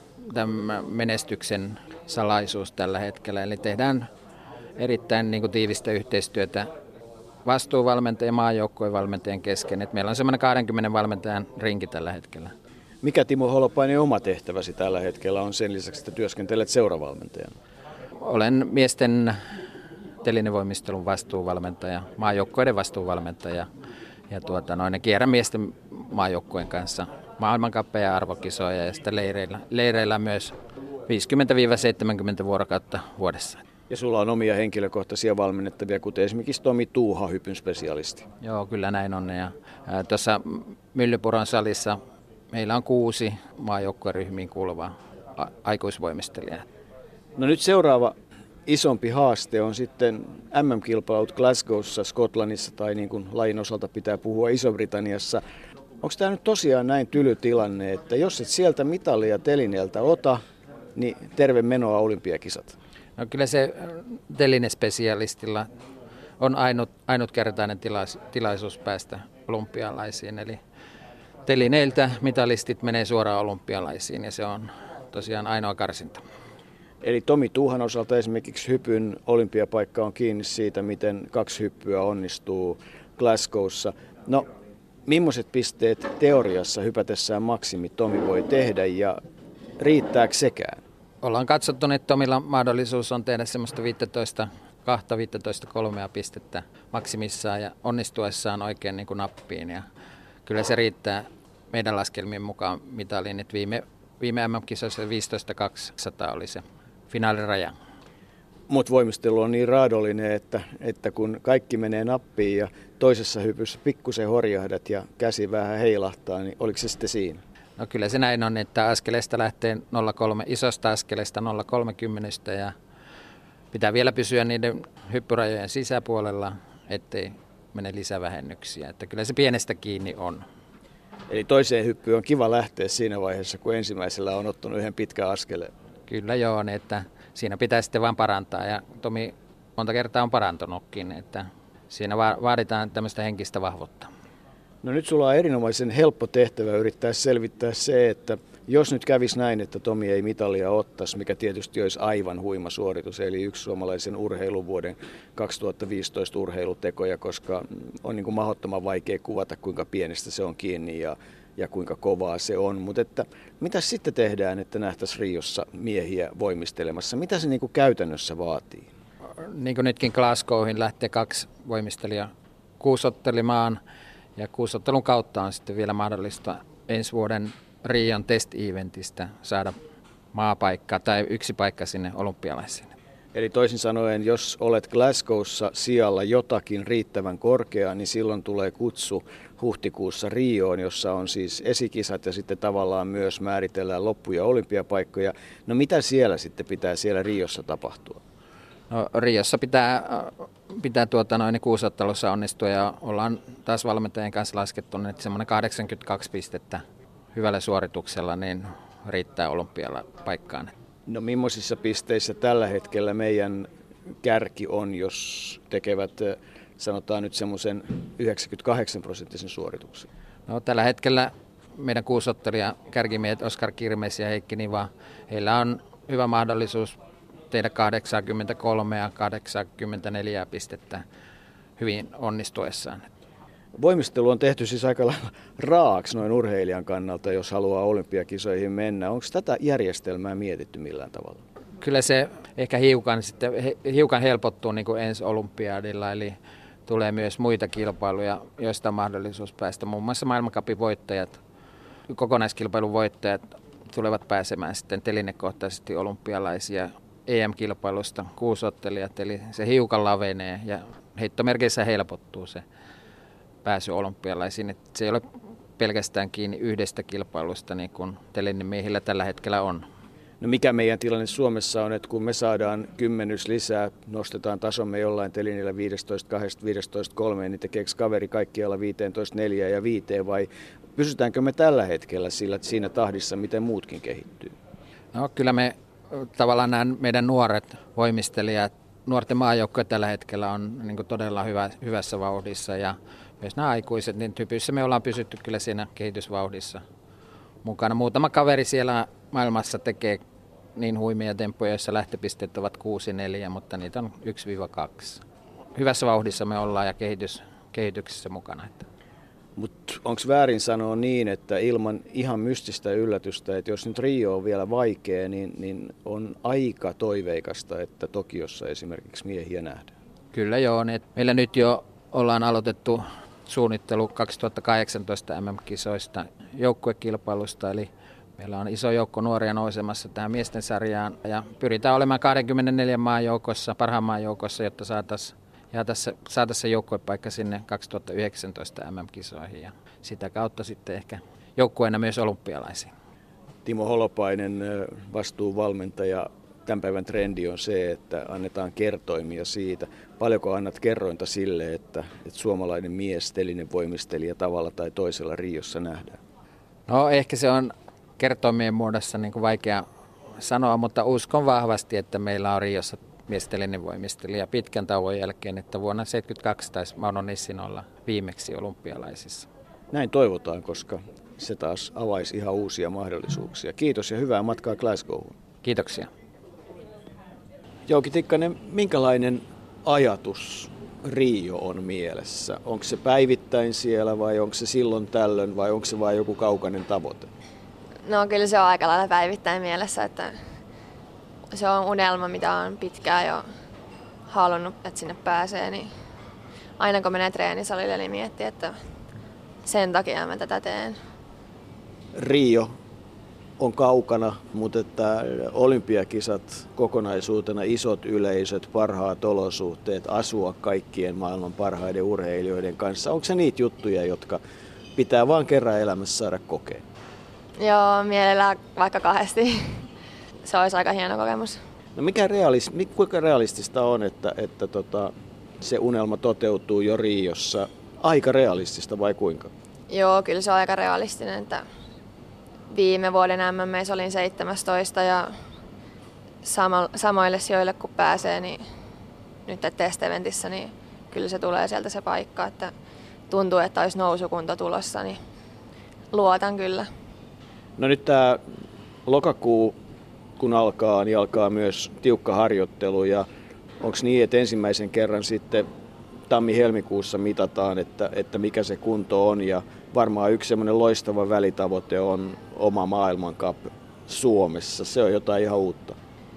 tämän menestyksen salaisuus tällä hetkellä. Eli tehdään erittäin niin kuin, tiivistä yhteistyötä vastuuvalmentajan ja maajoukkueen valmentajan kesken. Et meillä on semmoinen 20 valmentajan rinki tällä hetkellä. Mikä Timo Holopainen oma tehtäväsi tällä hetkellä on sen lisäksi, että työskentelet seuravalmentajana? Olen miesten telinevoimistelun vastuuvalmentaja, maajoukkoiden vastuuvalmentaja ja tuota, noin, kierrän miesten maajoukkueen kanssa maailmankappeja arvokisoja ja sitten leireillä, leireillä myös 50-70 vuorokautta vuodessa. Ja sulla on omia henkilökohtaisia valmennettavia, kuten esimerkiksi Tomi Tuuha, hypyn specialisti. Joo, kyllä näin on. Ja, tuossa Myllypuron salissa meillä on kuusi maajoukkueryhmiin kuuluvaa aikuisvoimistelijaa. No nyt seuraava isompi haaste on sitten MM-kilpailut Glasgowssa, Skotlannissa tai niin kuin lajin osalta pitää puhua Iso-Britanniassa. Onko tämä nyt tosiaan näin tyly tilanne, että jos et sieltä mitalia telineeltä ota, niin terve menoa olympiakisat? No kyllä se telinespesialistilla on ainut, ainutkertainen tilais, tilaisuus päästä olympialaisiin. Eli telineiltä mitalistit menee suoraan olympialaisiin ja se on tosiaan ainoa karsinta. Eli Tomi Tuuhan osalta esimerkiksi hypyn olympiapaikka on kiinni siitä, miten kaksi hyppyä onnistuu Glasgowssa. No, millaiset pisteet teoriassa hypätessään maksimi Tomi voi tehdä ja riittääkö sekään? Ollaan katsottu, että Tomilla mahdollisuus on tehdä semmoista 15 2 15 kolmea pistettä maksimissaan ja onnistuessaan oikein niin kuin nappiin. Ja kyllä se riittää meidän laskelmien mukaan mitaliin, että viime, viime MM-kisoissa 15-200 oli se finaaliraja. Mutta voimistelu on niin raadollinen, että, että kun kaikki menee nappiin ja toisessa hypyssä pikkusen horjahdat ja käsi vähän heilahtaa, niin oliko se sitten siinä? No kyllä se näin on, että askeleesta lähtee 0,3, isosta askeleesta 0,30 ja pitää vielä pysyä niiden hyppyrajojen sisäpuolella, ettei mene lisävähennyksiä. Että kyllä se pienestä kiinni on. Eli toiseen hyppyyn on kiva lähteä siinä vaiheessa, kun ensimmäisellä on ottanut yhden pitkän askeleen. Kyllä joo, niin että siinä pitää sitten vaan parantaa ja Tomi monta kertaa on parantunutkin, että siinä vaaditaan tämmöistä henkistä vahvuutta. No nyt sulla on erinomaisen helppo tehtävä yrittää selvittää se, että jos nyt kävisi näin, että Tomi ei mitalia ottaisi, mikä tietysti olisi aivan huima suoritus, eli yksi suomalaisen urheiluvuoden 2015 urheilutekoja, koska on niin kuin mahdottoman vaikea kuvata, kuinka pienestä se on kiinni ja, ja kuinka kovaa se on. Mutta että mitä sitten tehdään, että nähtäisiin Riossa miehiä voimistelemassa? Mitä se niin kuin käytännössä vaatii? Niin kuin nytkin Glasgowhin lähtee kaksi voimistelijaa kuusottelemaan ja kuusottelun kautta on sitten vielä mahdollista ensi vuoden Riian test-eventistä saada maapaikka tai yksi paikka sinne olympialaisiin. Eli toisin sanoen, jos olet Glasgowssa sijalla jotakin riittävän korkeaa, niin silloin tulee kutsu huhtikuussa Rioon, jossa on siis esikisat ja sitten tavallaan myös määritellään loppuja olympiapaikkoja. No mitä siellä sitten pitää siellä Riossa tapahtua? No, Riossa pitää, pitää tuota, noin kuusottelussa onnistua ja ollaan taas valmentajien kanssa laskettu, että semmoinen 82 pistettä hyvällä suorituksella niin riittää olympialla paikkaan. No millaisissa pisteissä tällä hetkellä meidän kärki on, jos tekevät sanotaan nyt semmoisen 98 prosenttisen suorituksen? No tällä hetkellä meidän kuusottelija kärkimiehet Oskar Kirmes ja Heikki Niva, heillä on hyvä mahdollisuus tehdä 83 ja 84 pistettä hyvin onnistuessaan. Voimistelu on tehty siis aika raaksi noin urheilijan kannalta, jos haluaa olympiakisoihin mennä. Onko tätä järjestelmää mietitty millään tavalla? Kyllä se ehkä hiukan, sitten, hiukan helpottuu niin kuin ensi olympiadilla, eli tulee myös muita kilpailuja, joista on mahdollisuus päästä. Muun muassa maailmankapin voittajat, kokonaiskilpailun voittajat tulevat pääsemään sitten telinekohtaisesti olympialaisia EM-kilpailusta kuusottelijat, eli se hiukan lavenee ja heittomerkeissä helpottuu se pääsy olympialaisiin. Että se ei ole pelkästään kiinni yhdestä kilpailusta, niin kuin miehillä tällä hetkellä on. No mikä meidän tilanne Suomessa on, että kun me saadaan kymmenys lisää, nostetaan tasomme jollain telinillä 15, 2, 15, 3, niin tekeekö kaveri kaikkialla 15, 4 ja 5 vai pysytäänkö me tällä hetkellä sillä, siinä tahdissa, miten muutkin kehittyy? No kyllä me tavallaan nämä meidän nuoret voimistelijat, nuorten maajoukkoja tällä hetkellä on niin todella hyvä, hyvässä vauhdissa ja myös nämä aikuiset, niin typyissä me ollaan pysytty kyllä siinä kehitysvauhdissa mukana. Muutama kaveri siellä maailmassa tekee niin huimia temppuja, joissa lähtöpisteet ovat 6-4, mutta niitä on 1-2. Hyvässä vauhdissa me ollaan ja kehitys, kehityksessä mukana. Että. Mutta onko väärin sanoa niin, että ilman ihan mystistä yllätystä, että jos nyt Rio on vielä vaikea, niin, niin on aika toiveikasta, että Tokiossa esimerkiksi miehiä nähdään? Kyllä joo. Niin meillä nyt jo ollaan aloitettu suunnittelu 2018 MM-kisoista joukkuekilpailusta, eli meillä on iso joukko nuoria nousemassa tähän miesten sarjaan ja pyritään olemaan 24 maan joukossa, parhaan maan joukossa, jotta saataisiin ja tässä saataisiin joukkuepaikka sinne 2019 MM-kisoihin ja sitä kautta sitten ehkä joukkueena myös olympialaisiin. Timo Holopainen, vastuuvalmentaja tämän päivän trendi on se, että annetaan kertoimia siitä. Paljonko annat kerrointa sille, että, että suomalainen mies, telinen voimistelija tavalla tai toisella Riossa nähdään? No ehkä se on kertoimien muodossa niin kuin vaikea sanoa, mutta uskon vahvasti, että meillä on Riossa miestelinen voimistelija pitkän tauon jälkeen, että vuonna 1972 taisi Mauno Nissin olla viimeksi olympialaisissa. Näin toivotaan, koska se taas avaisi ihan uusia mahdollisuuksia. Kiitos ja hyvää matkaa Glasgowhun. Kiitoksia. Jouki Tikkanen, minkälainen ajatus Rio on mielessä? Onko se päivittäin siellä vai onko se silloin tällöin vai onko se vain joku kaukainen tavoite? No kyllä se on aika lailla päivittäin mielessä, että se on unelma, mitä on pitkään jo halunnut, että sinne pääsee. Niin aina kun menee treenisalille, niin miettii, että sen takia mä tätä teen. Rio on kaukana, mutta että olympiakisat kokonaisuutena, isot yleisöt, parhaat olosuhteet, asua kaikkien maailman parhaiden urheilijoiden kanssa. Onko se niitä juttuja, jotka pitää vaan kerran elämässä saada kokea? Joo, mielellään vaikka kahdesti. Se olisi aika hieno kokemus. No mikä realis, kuinka realistista on, että, että tota, se unelma toteutuu jo Riossa? Aika realistista vai kuinka? Joo, kyllä se on aika realistinen, että viime vuoden MMS olin 17 ja sama, samoille sijoille kun pääsee, niin nyt testeventissä, niin kyllä se tulee sieltä se paikka, että tuntuu, että olisi nousukunto tulossa, niin luotan kyllä. No nyt tämä lokakuu, kun alkaa, niin alkaa myös tiukka harjoittelu ja onko niin, että ensimmäisen kerran sitten tammi-helmikuussa mitataan, että, että mikä se kunto on ja varmaan yksi semmoinen loistava välitavoite on oma maailmankap Suomessa. Se on jotain ihan uutta.